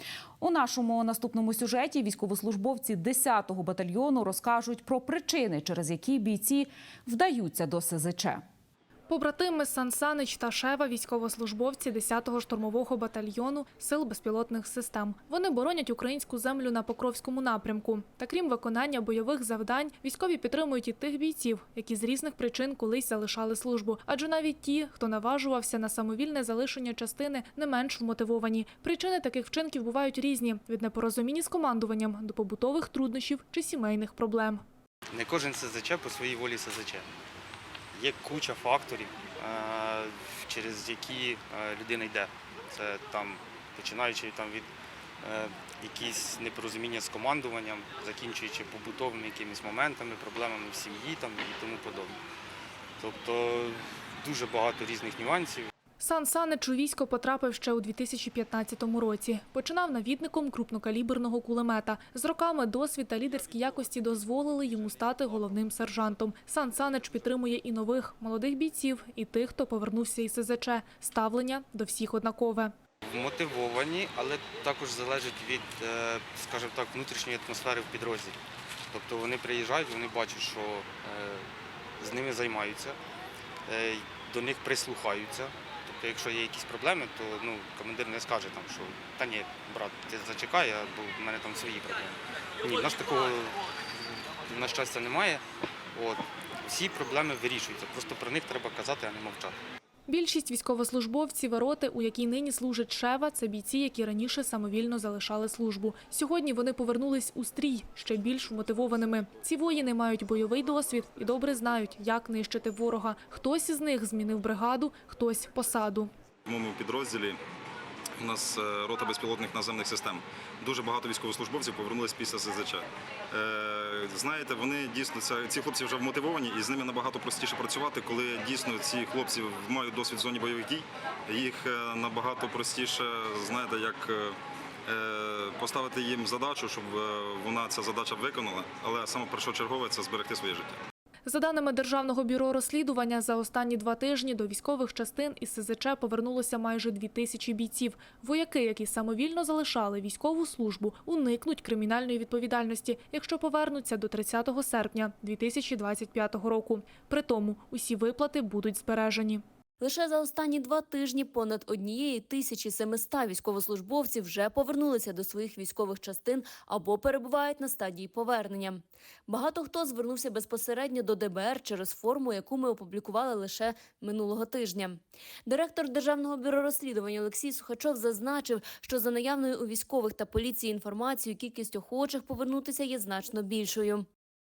У нашому наступному сюжеті військовослужбовці 10-го батальйону розкажуть про причини, через які бійці вдаються до СЗЧ. Побратими Сан Санич та Шева, військовослужбовці 10-го штурмового батальйону Сил безпілотних систем. Вони боронять українську землю на Покровському напрямку. Та крім виконання бойових завдань, військові підтримують і тих бійців, які з різних причин колись залишали службу. Адже навіть ті, хто наважувався на самовільне залишення частини, не менш вмотивовані. Причини таких вчинків бувають різні: від непорозуміння з командуванням до побутових труднощів чи сімейних проблем. Не кожен СЗЧ по своїй волі СЗЧ. Є куча факторів, е, через які е, людина йде. Це там, починаючи там, від е, якісь непорозуміння з командуванням, закінчуючи побутовими якимись моментами, проблемами в сім'ї там, і тому подобне. Тобто дуже багато різних нюансів. Сан Санич у військо потрапив ще у 2015 році. Починав навідником крупнокаліберного кулемета. З роками досвід та лідерські якості дозволили йому стати головним сержантом. Сан Санич підтримує і нових молодих бійців, і тих, хто повернувся із СЗЧ. Ставлення до всіх однакове. Мотивовані, але також залежить від, е, скажімо так, внутрішньої атмосфери в підрозділі. Тобто вони приїжджають, вони бачать, що е, з ними займаються, е, до них прислухаються. Тобто, якщо є якісь проблеми, то ну, командир не скаже, там, що та ні, брат, ти зачекай, бо в мене там свої проблеми. Ні, в нас такого, на щастя, немає. От. Всі проблеми вирішуються, просто про них треба казати, а не мовчати. Більшість військовослужбовців роти, у якій нині служить Шева, це бійці, які раніше самовільно залишали службу. Сьогодні вони повернулись у стрій ще більш мотивованими. Ці воїни мають бойовий досвід і добре знають, як нищити ворога. Хтось із них змінив бригаду, хтось посаду. В підрозділі у нас е, рота безпілотних наземних систем. Дуже багато військовослужбовців повернулись після СЗЧ. Е, Знаєте, вони дійсно ці хлопці вже вмотивовані, і з ними набагато простіше працювати, коли дійсно ці хлопці мають досвід в зоні бойових дій. Їх е, набагато простіше, знаєте, як поставити їм задачу, щоб вона ця задача виконала. Але саме першочергове це зберегти своє життя. За даними Державного бюро розслідування, за останні два тижні до військових частин із СЗЧ повернулося майже дві тисячі бійців. Вояки, які самовільно залишали військову службу, уникнуть кримінальної відповідальності, якщо повернуться до 30 серпня 2025 року. При тому усі виплати будуть збережені. Лише за останні два тижні понад однієї тисячі 700 військовослужбовців вже повернулися до своїх військових частин або перебувають на стадії повернення. Багато хто звернувся безпосередньо до ДБР через форму, яку ми опублікували лише минулого тижня. Директор Державного бюро розслідувань Олексій Сухачов зазначив, що за наявною у військових та поліції інформацією кількість охочих повернутися є значно більшою.